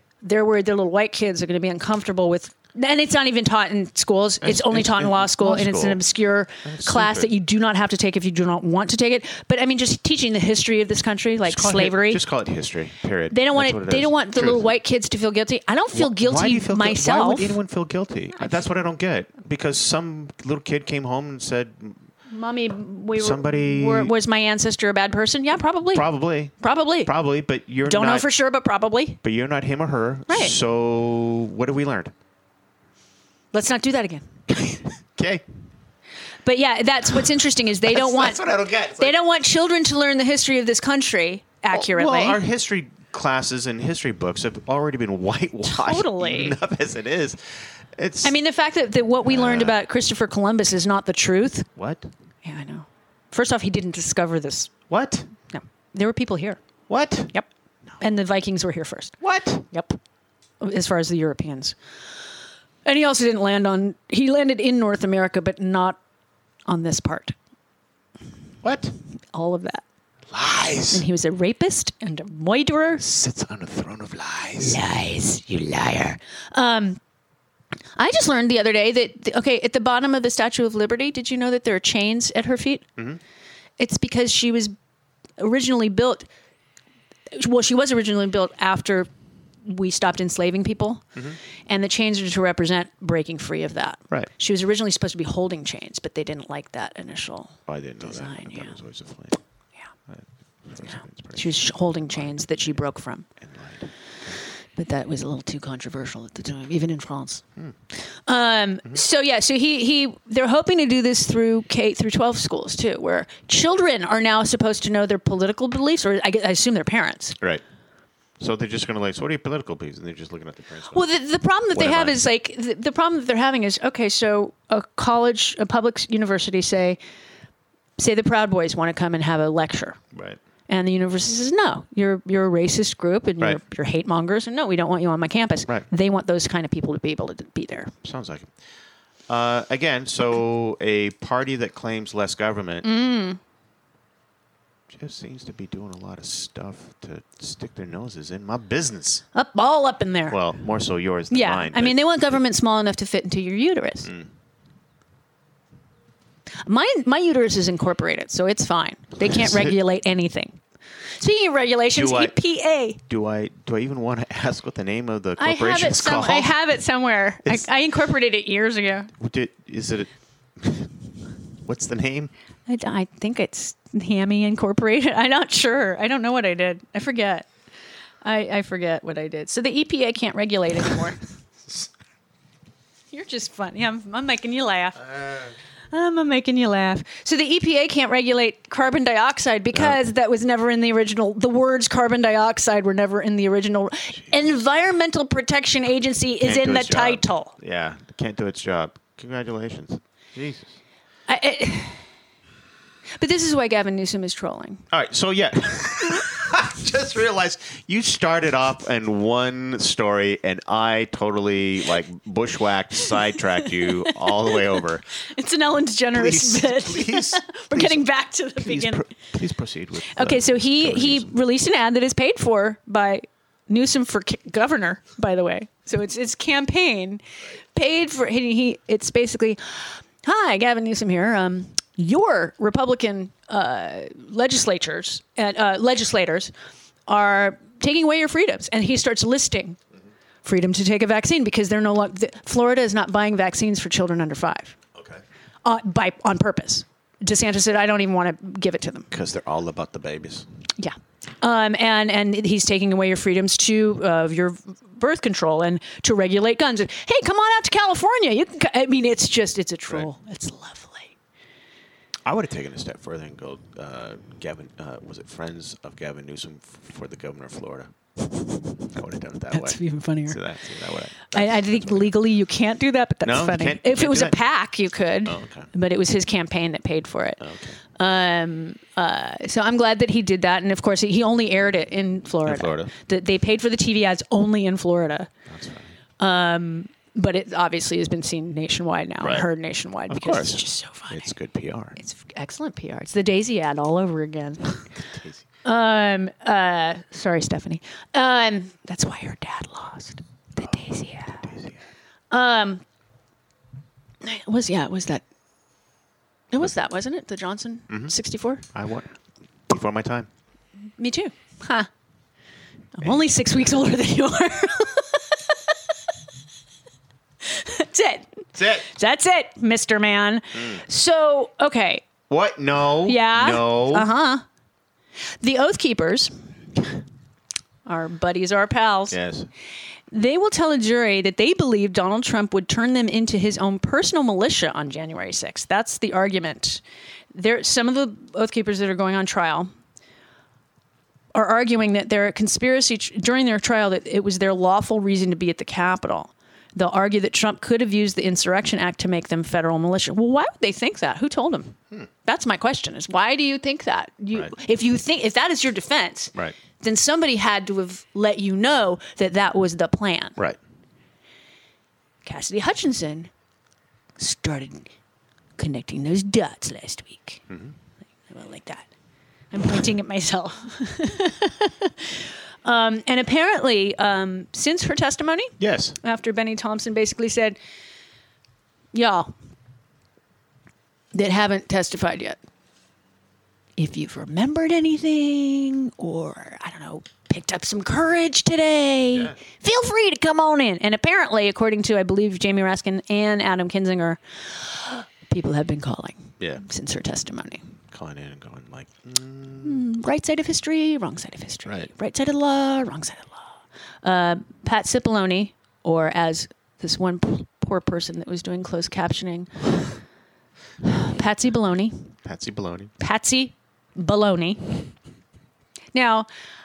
they're worried their little white kids are going to be uncomfortable with. And it's not even taught in schools. It's, It's- only it's taught in in law school, law and it's an school. obscure class stupid. that you do not have to take if you do not want to take it. But I mean, just teaching the history of this country, like Just call it hi- slavery. just call it history. Period. they don't want That's it. what they is. don't want the Truth. little white kids to feel guilty. I don't feel Wh- guilty why do you feel guil- myself. why would anyone feel guilty? That's what I don't get. Because some little kid came home and said, Mommy, we were, Somebody- were- was my ancestor a bad person? Yeah, probably. probably, Probably. probably, but you're Don't know not- for sure, but probably. But you're not him or her. Right. So what have we learned? Let's not do that again. Okay. But yeah, that's what's interesting is they don't want That's what I don't get. It's they like- don't want children to learn the history of this country accurately. Well, our history classes and history books have already been whitewashed Totally. enough as it is. It's I mean, the fact that, that what we Uh. learned about Christopher Columbus is not the truth. what? Yeah, I know. First off, he didn't discover this. What? No, there were people here. What? Yep, and the Vikings were here first. What? Yep. As far as the Europeans. And he also didn't land on, he landed in North America, but not on this part. What? All of that. Lies. And he was a rapist and a murderer. Sits on a throne of lies. Lies, you liar. Um, I just learned the other day that, okay, at the bottom of the Statue of Liberty, did you know that there are chains at her feet? Mm-hmm. It's because she was originally built, well, she was originally built after we stopped enslaving people, and the chains are to represent breaking free of that. Mm-hmm. Right. She was originally supposed to be holding chains, but they didn't like that initial. Oh, I didn't know Design, that. I thought yeah. it was always a flame. Yeah. Right. It's pretty- She was sh- holding chains that she broke from. and lied. but that was a little too controversial at the time, even in France. Hmm. Um, Mm-hmm. So yeah, so he he they're hoping to do this through K through twelve schools too, where children are now supposed to know their political beliefs, or I, guess, I assume their parents. Right. So they're just going to like, so what are your political beliefs? And they're just looking at the parents. Well, the, the problem that What they am have I? is like the, the problem that they're having is okay. So a college, a public university, say say the Proud Boys want to come and have a lecture. right. And the university says, no, you're you're a racist group and Right. you're, you're hate mongers, and no, we don't want you on my campus. Right. They want those kind of people to be able to be there. Sounds like it. Uh, again, so a party that claims less government Mm. just seems to be doing a lot of stuff to stick their noses in my business. up all up in there. Well, more so yours than yeah, mine. I mean but- Hmm. they want government small enough to fit into your uterus. My my uterus is incorporated, so it's fine. They can't regulate anything. Speaking of regulations, E Do I- EPA. Do I do I even want to ask what the name of the I corporation have it is some, called? I have it somewhere. I, It's- I incorporated it years ago. Did, is it? a- what's the name? I, I think it's Hammy Incorporated. I'm not sure. I don't know what I did. I forget. I, I forget what I did. So the EPA can't regulate anymore. You're just funny. I'm, I'm making you laugh. Uh. I'm making you laugh. So the EPA can't regulate carbon dioxide because Oh. that was never in the original. The words carbon dioxide were never in the original. Environmental Protection Agency is Can't do in the its job. title. Yeah, can't do its job. Congratulations. Jesus. I, I, but this is why Gavin Newsom is trolling. All right, so yeah. Just realized you started off in one story, and I totally like bushwhacked, sidetracked you all the way over. It's an Ellen DeGeneres Please, bit. please, We're please, getting back to the Please, beginning. pro- please proceed with. the okay, so he he conversation. released an ad that is paid for by Newsom for ki- governor, by the way. So it's it's campaign paid for. He, he it's basically, hi, Gavin Newsom here. Um, your Republican uh, legislatures and uh, legislators are taking away your freedoms, and he starts listing freedom to take a vaccine because they're no longer Florida is not buying vaccines for children under five Okay. uh, by on purpose. DeSantis said, "I don't even want to give it to them." Because they're all about the babies. Yeah, um, and and he's taking away your freedoms to uh, your birth control and to regulate guns. And hey, come on out to California. You can. co- I mean, it's just it's a troll. It's lovely. I would have taken a step further and go, uh, Gavin, uh, was it Friends of Gavin Newsom f- for the governor of Florida? I would have done it that way. That's even funnier. So that, so that would I, I think legally you can't do that, but that's No, you funny. can't- you if it can't was do a that. pack, you could. Oh, okay. Oh, But it was his campaign that paid for it. okay. Um, uh, so I'm glad that he did that, and of course he only aired it in Florida. Florida. That they paid for the TV ads only in Florida. Um, That's fine. but it obviously has been seen nationwide now, Right. heard nationwide Of because course. it's just so funny. It's good PR. It's f- excellent PR. It's the Daisy ad all over again. Daisy. um, uh, sorry, Stephanie. Um, that's why her dad lost the Daisy ad. Daisy. Um, it was yeah, it was that. It was that, wasn't it? The Johnson 64. I won. Before my time. Me too. Huh. I'm only six weeks older than you are. That's it. That's it. That's it, Mr. Man. So, okay. What? No. Yeah. No. Uh huh. The Oath Keepers, our buddies, our pals, Yes. they will tell a jury that they believe Donald Trump would turn them into his own personal militia on January 6th. That's the argument. There, some of the Oath Keepers that are going on trial are arguing that their conspiracy during their trial that it was their lawful reason to be at the Capitol. They'll argue that Trump could have used the Insurrection Act to make them federal militia. Well, why would they think that? Who told them? That's my question: Is why do you think that? You, Hmm. Right. if you think if that is your defense, Right. then somebody had to have let you know that that was the plan. Right. Cassidy Hutchinson started connecting those dots last week. Like, well, like that. I'm pointing at myself. um, and apparently, um, since her testimony, Yes. after Benny Thompson basically said, Y'all that haven't testified yet, if you've remembered anything or, I don't know, picked up some courage today, feel free to come on in. And apparently, according to, I believe, Jamie Raskin and Adam Kinzinger, people have been calling Yeah. since her testimony. Calling in and going like, mm, Right side of history, wrong side of history. Right. side of law, wrong side of law. Uh, Pat Cipollone, or as this one p- poor person that was doing closed captioning, Patsy Baloney. Patsy Baloney. Patsy Baloney. Now,